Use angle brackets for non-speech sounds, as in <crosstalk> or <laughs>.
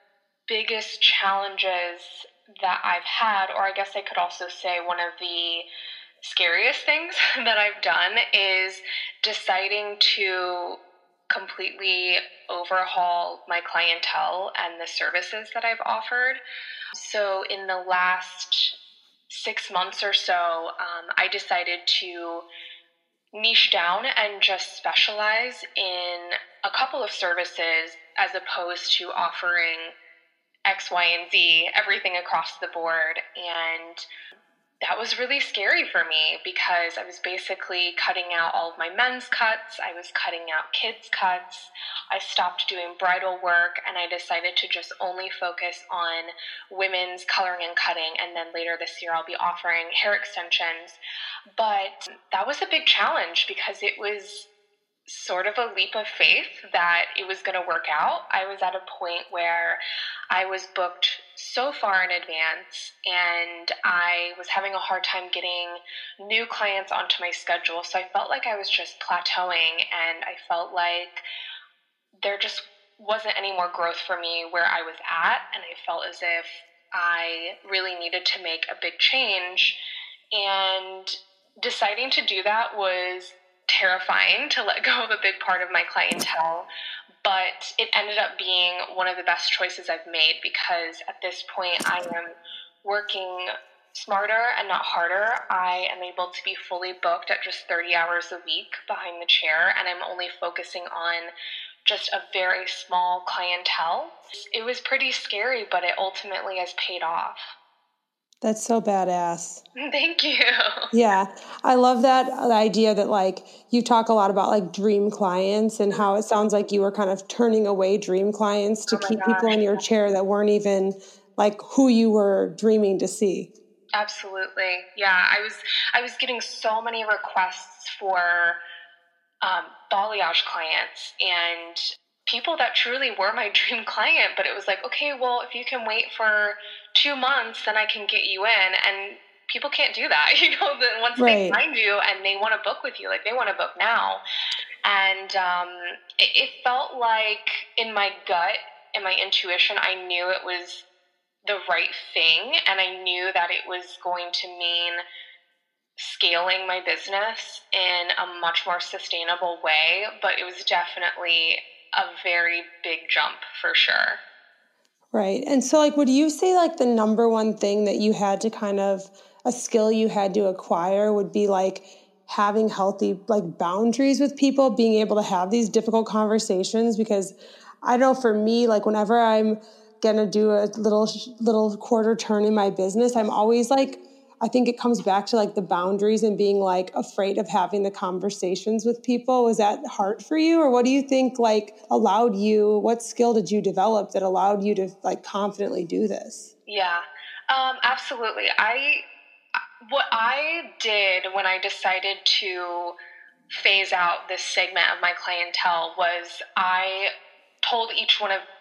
biggest challenges that I've had, or I guess I could also say one of the scariest things <laughs> that I've done is deciding to completely overhaul my clientele and the services that I've offered. So, in the last six months or so, um, I decided to niche down and just specialize in a couple of services as opposed to offering X, Y, and Z, everything across the board. And that was really scary for me because I was basically cutting out all of my men's cuts. I was cutting out kids' cuts. I stopped doing bridal work and I decided to just only focus on women's coloring and cutting. And then later this year, I'll be offering hair extensions. But that was a big challenge because it was sort of a leap of faith that it was going to work out. I was at a point where I was booked so far in advance and I was having a hard time getting new clients onto my schedule. So I felt like I was just plateauing and I felt like there just wasn't any more growth for me where I was at. And I felt as if I really needed to make a big change. And deciding to do that was terrifying to let <laughs> go of a big part of my clientele, but it ended up being one of the best choices I've made because at this point I am working smarter and not harder. I am able to be fully booked at just 30 hours a week behind the chair, and I'm only focusing on just a very small clientele. It was pretty scary, but it ultimately has paid off. That's so badass. Thank you. <laughs> Yeah. I love that idea that like you talk a lot about like dream clients and how it sounds like you were kind of turning away dream clients to oh keep gosh. people in your chair that weren't even like who you were dreaming to see. Absolutely. Yeah, I was I was getting so many requests for um, balayage clients and people that truly were my <laughs> dream client, but it was like, okay, well, if you can wait for two months, then I can get you in. And people can't do that. <laughs> You know, that once right. they find you and they want to book with you, like they want to book now. And um, it, it felt like in my gut and my intuition, I knew it was the right thing. And I knew that it was going to mean scaling my business in a much more sustainable way. But it was definitely a very big jump for sure. Right. And so, like, would you say, like, the number one thing that you had to kind of, a skill you had to acquire would be like having healthy, like, boundaries with people, being able to have these difficult conversations? Because I know for me, like, whenever I'm going to do a little, little quarter turn in my business, I'm always like, I think it comes back to like the boundaries and being like afraid of having the conversations with people. Was that hard for you? Or what do you think like allowed you, what skill did you develop that allowed you to like confidently do this? Yeah, um, absolutely. I, what I did when I decided to phase out this segment of my clientele was I told each one of